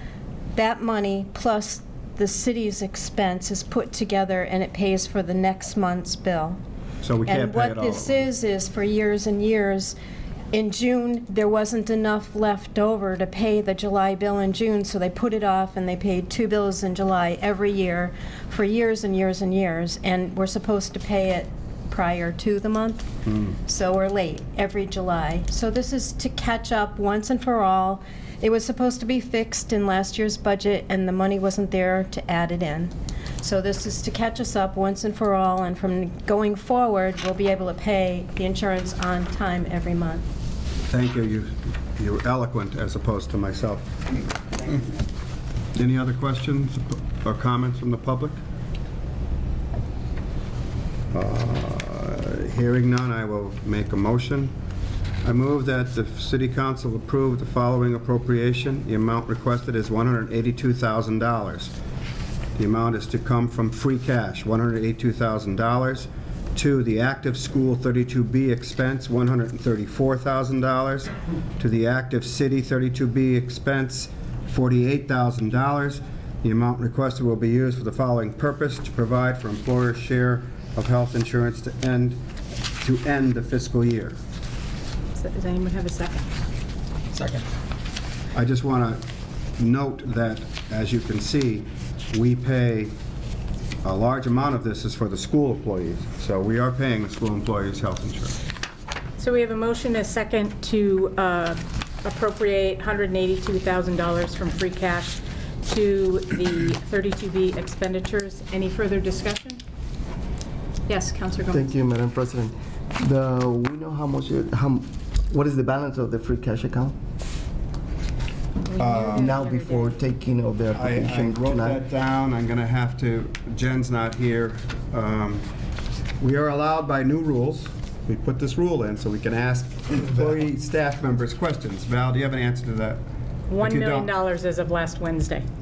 that money plus the city's expense is put together and it pays for the next month's bill. So we can't And pay it what all. this is, is for years and years, in June, there wasn't enough left over to pay the July bill in June, so they put it off and they paid two bills in July every year for years and years and years. And we're supposed to pay it prior to the month, Hmm. so we're late every July. So this is to catch up once and for all. It was supposed to be fixed in last year's budget, and the money wasn't there to add it in. So this is to catch us up once and for all, and from going forward, we'll be able to pay the insurance on time every month. Thank you, you, you were eloquent as opposed to myself. Any other questions or comments from the public? Uh, Hearing none, I will make a motion. I move that the city council approve the following appropriation. The amount requested is $182,000. The amount is to come from free cash, $182,000. To the active school 32B expense, $134,000. To the active city 32B expense, $48,000. The amount requested will be used for the following purpose: to provide for employer's share of health insurance to end, to end the fiscal year. Does anyone have a second? Second. I just want to note that, as you can see, we pay, a large amount of this is for the school employees, so we are paying the school employees' health insurance. So we have a motion, a second, to uh, appropriate $182,000 from free cash to the 32B expenditures. Any further discussion? Yes, Counselor Gomez? Thank you, Madam President. The, we know how much, it- how, what is the balance of the free cash account? Now before taking of the Uh, I I application wrote that tonight? down, I'm going to have to, Jen's not here. Um, We are allowed by new rules, we put this rule in so we can ask employee, staff members questions. Val, do you have an answer to that? If $1 you million don't- dollars as of last Wednesday.